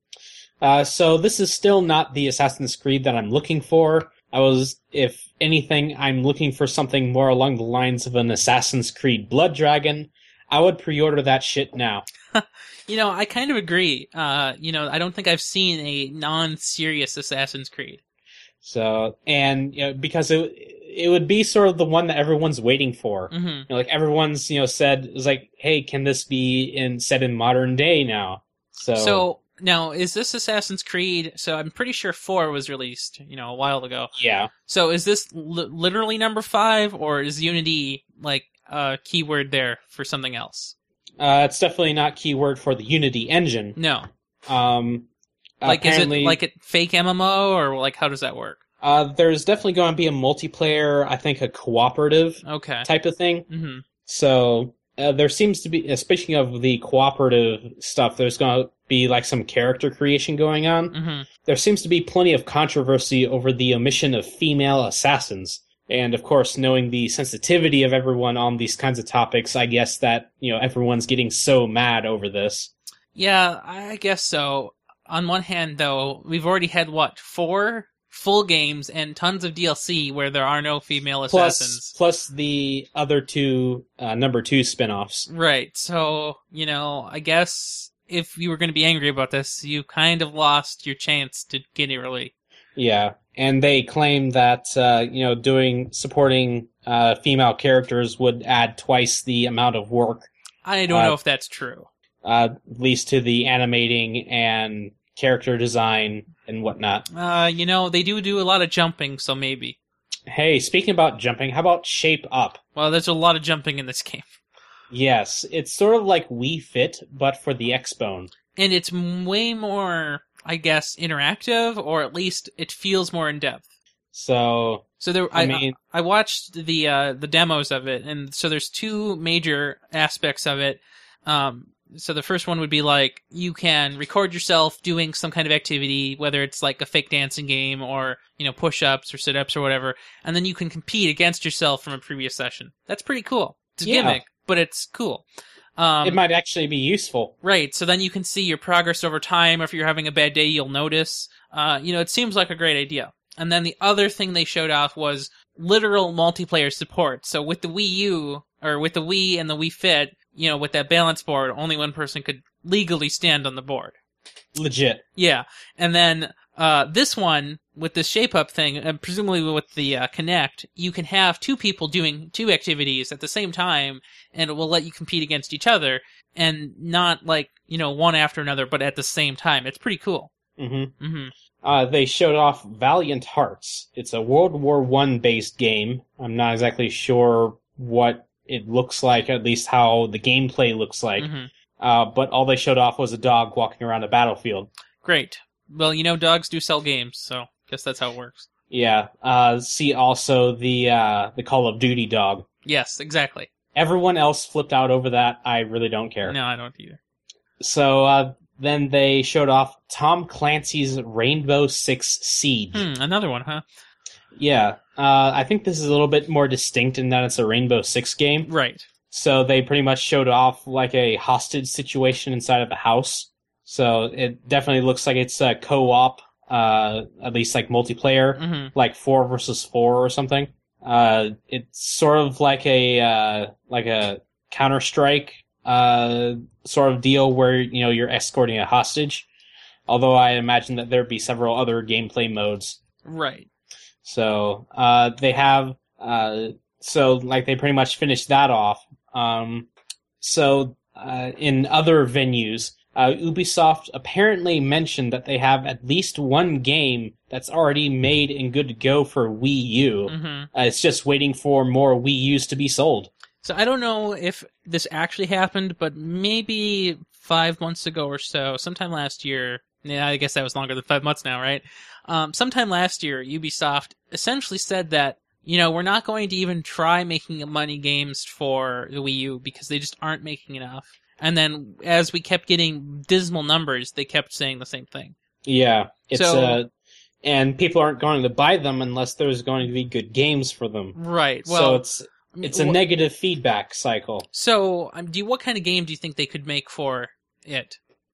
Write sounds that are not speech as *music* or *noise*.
Uh, so this is still not the Assassin's Creed that I'm looking for. I was, if anything, I'm looking for something more along the lines of an Assassin's Creed Blood Dragon. I would pre-order that shit now. You know, I kind of agree. Uh, you know, I don't think I've seen a non-serious Assassin's Creed. So, and you know, because it it would be sort of the one that everyone's waiting for. hmm You know, like everyone's, you know, said it was like, hey, can this be in set in modern day now? So, So now, is this Assassin's Creed? So I'm pretty sure four was released, you know, a while ago. yeah, So is this li- literally number five, or is Unity like a keyword there for something else? uh, it's definitely not keyword for the Unity engine. No, Um, like is it apparently- like a fake MMO, or like how does that work? Uh, there's definitely going to be a multiplayer, I think a cooperative Okay. type of thing. hmm So uh, there seems to be, uh, speaking of the cooperative stuff, there's going to be like some character creation going on. hmm There seems to be plenty of controversy over the omission of female assassins. And of course, knowing the sensitivity of everyone on these kinds of topics, I guess that, you know, everyone's getting so mad over this. Yeah, I guess so. On one hand, though, we've already had what four full games and tons of DLC where there are no female assassins. Plus, plus the other two, uh, number two spin-offs. Right. So, you know, I guess if you were going to be angry about this, you kind of lost your chance to get it early. Yeah, and they claim that uh, you know doing supporting uh, female characters would add twice the amount of work, I don't Uh, know if that's true. uh, at least to the animating and character design and whatnot. Uh, you know, they do do a lot of jumping, so maybe. Hey, speaking about jumping, how about Shape Up? Well, there's a lot of jumping in this *laughs* game. Yes, it's sort of like Wii Fit, but for the X Bone. And it's m- way more, I guess, interactive, or at least it feels more in depth. So So there, I, I, mean, I watched the uh, the demos of it, and so there's two major aspects of it. Um, so the first one would be like you can record yourself doing some kind of activity, whether it's like a fake dancing game or you know push ups or sit ups or whatever, and then you can compete against yourself from a previous session. That's pretty cool. It's a Yeah. gimmick, but it's cool. Um, it might actually be useful. Right. So then you can see your progress over time. If you're having a bad day, you'll notice. Uh, you know, it seems like a great idea. And then the other thing they showed off was literal multiplayer support. So with the Wii U or with the Wii and the Wii Fit, you know, with that balance board, only one person could legally stand on the board. Legit. Yeah, and then uh, this one with this shape up thing, and presumably with the uh, Connect, you can have two people doing two activities at the same time, and it will let you compete against each other, and not like you know one after another, but at the same time. It's pretty cool. hmm hmm Uh, they showed off Valiant Hearts. It's a World War One based game. I'm not exactly sure what it looks like, at least how the gameplay looks like. hmm Uh, but all they showed off was a dog walking around a battlefield. Great. Well, you know, dogs do sell games, so guess that's how it works. Yeah. Uh, see also the uh, the Call of Duty dog. Yes, exactly. Everyone else flipped out over that. I really don't care. No, I don't either. So uh, then they showed off Tom Clancy's Rainbow Six Siege. Hmm, another one, huh? Yeah, uh, I think this is a little bit more distinct in that it's a Rainbow Six game. Right. So they pretty much showed off like a hostage situation inside of a house. So it definitely looks like it's a co-op, uh, at least like multiplayer, hmm like four versus four or something. Uh, it's sort of like a uh, like a Counter Strike uh, sort of deal where you know you're escorting a hostage. Although I imagine that there'd be several other gameplay modes. Right. So uh, they have uh, so like they pretty much finished that off. Um, so uh, in other venues, uh, Ubisoft apparently mentioned that they have at least one game that's already made and good to go for Wii U. hmm Uh, it's just waiting for more Wii U's to be sold. So I don't know if this actually happened, but maybe five months ago or so, sometime last year. Yeah, I guess that was longer than five months now, right? Um, sometime last year, Ubisoft essentially said that you know we're not going to even try making money games for the Wii U because they just aren't making enough. And then as we kept getting dismal numbers, they kept saying the same thing. Yeah, it's So- uh, and people aren't going to buy them unless there's going to be good games for them. Right. so Well, it's it's a negative feedback cycle. So, um, do you, what kind of game do you think they could make for it?